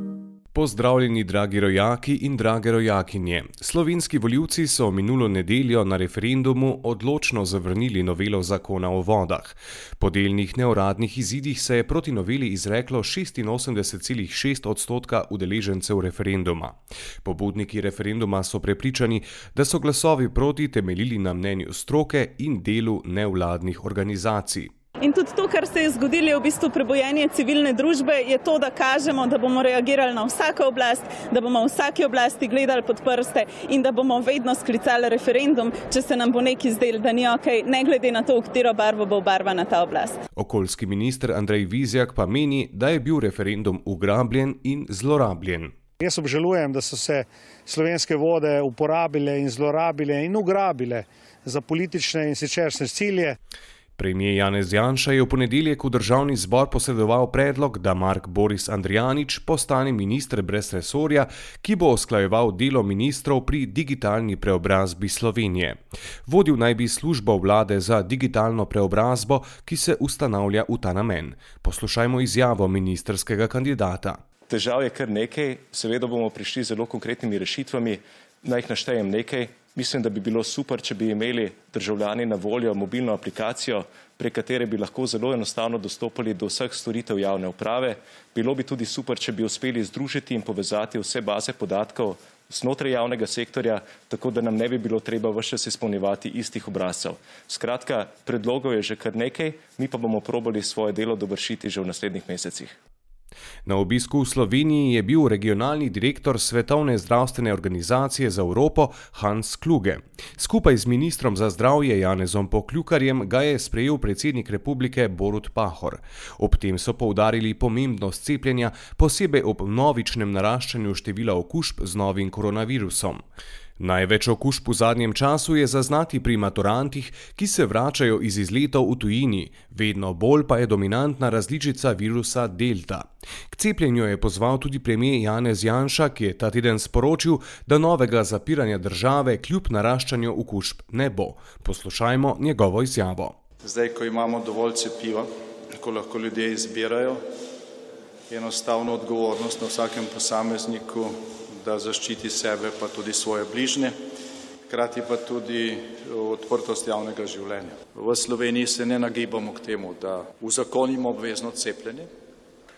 Pozdravljeni, dragi rojaki in drage rojakinje. Slovenski voljivci so minulo nedeljo na referendumu odločno zavrnili novelo zakona o vodah. Po delnih neuradnih izidih se je proti noveli izreklo 86,6 odstotka udeležencev referenduma. Pobudniki referenduma so prepričani, da so glasovi proti temeljili na mnenju stroke in delu nevladnih organizacij. In tudi to, kar se je zgodilo, je v bistvu prebojenje civilne družbe, je to, da kažemo, da bomo reagirali na vsako oblast, da bomo vsaki oblasti gledali pod prste in da bomo vedno sklicali referendum, če se nam bo neki zdel, da ni ok, ne glede na to, v katero barvo bo obarvana ta oblast. Okoljski minister Andrej Vizjak pa meni, da je bil referendum ugrabljen in zlorabljen. Jaz obžalujem, da so se slovenske vode uporabile in zlorabile in ugrabile za politične in siceršne cilje. Premijer Janez Janša je v ponedeljek v državni zbor posredoval predlog, da Mark Boris Andrijanič postane ministr brez resorja, ki bo usklajeval delo ministrov pri digitalni preobrazbi Slovenije. Vodil naj bi službo vlade za digitalno preobrazbo, ki se ustanavlja v ta namen. Poslušajmo izjavo ministerskega kandidata. Težav je kar nekaj, seveda bomo prišli z zelo konkretnimi rešitvami. Naj jih naštejem nekaj. Mislim, da bi bilo super, če bi imeli državljani na voljo mobilno aplikacijo, prek katere bi lahko zelo enostavno dostopali do vseh storitev javne uprave. Bilo bi tudi super, če bi uspeli združiti in povezati vse baze podatkov znotraj javnega sektorja, tako da nam ne bi bilo treba vse čas izpolnjevati istih obrazcev. Skratka, predlogov je že kar nekaj, mi pa bomo probali svoje delo dovršiti že v naslednjih mesecih. Na obisku v Sloveniji je bil regionalni direktor Svetovne zdravstvene organizacije za Evropo Hans Kluge. Skupaj z ministrom za zdravje Janezom Pokljukarjem ga je sprejel predsednik republike Borut Pahor. Ob tem so poudarili pomembnost cepljenja, posebej ob novičnem naraščanju števila okužb z novim koronavirusom. Največ okužb v zadnjem času je zaznati pri maturantih, ki se vračajo iz izletov v tujini, vedno bolj pa je dominantna različica virusa Delta. K cepljenju je pozval tudi premijer Janez Janša, ki je ta teden sporočil, da novega zapiranja države kljub naraščanju okužb ne bo. Poslušajmo njegovo izjavo. Zdaj, ko imamo dovolj cepiva, ko lahko ljudje izbirajo, je enostavno odgovornost na vsakem posamezniku da zaščiti sebe, pa tudi svoje bližnje, hkrati pa tudi odprtost javnega življenja. V Sloveniji se ne nagibamo k temu, da uzakonimo obvezno cepljenje,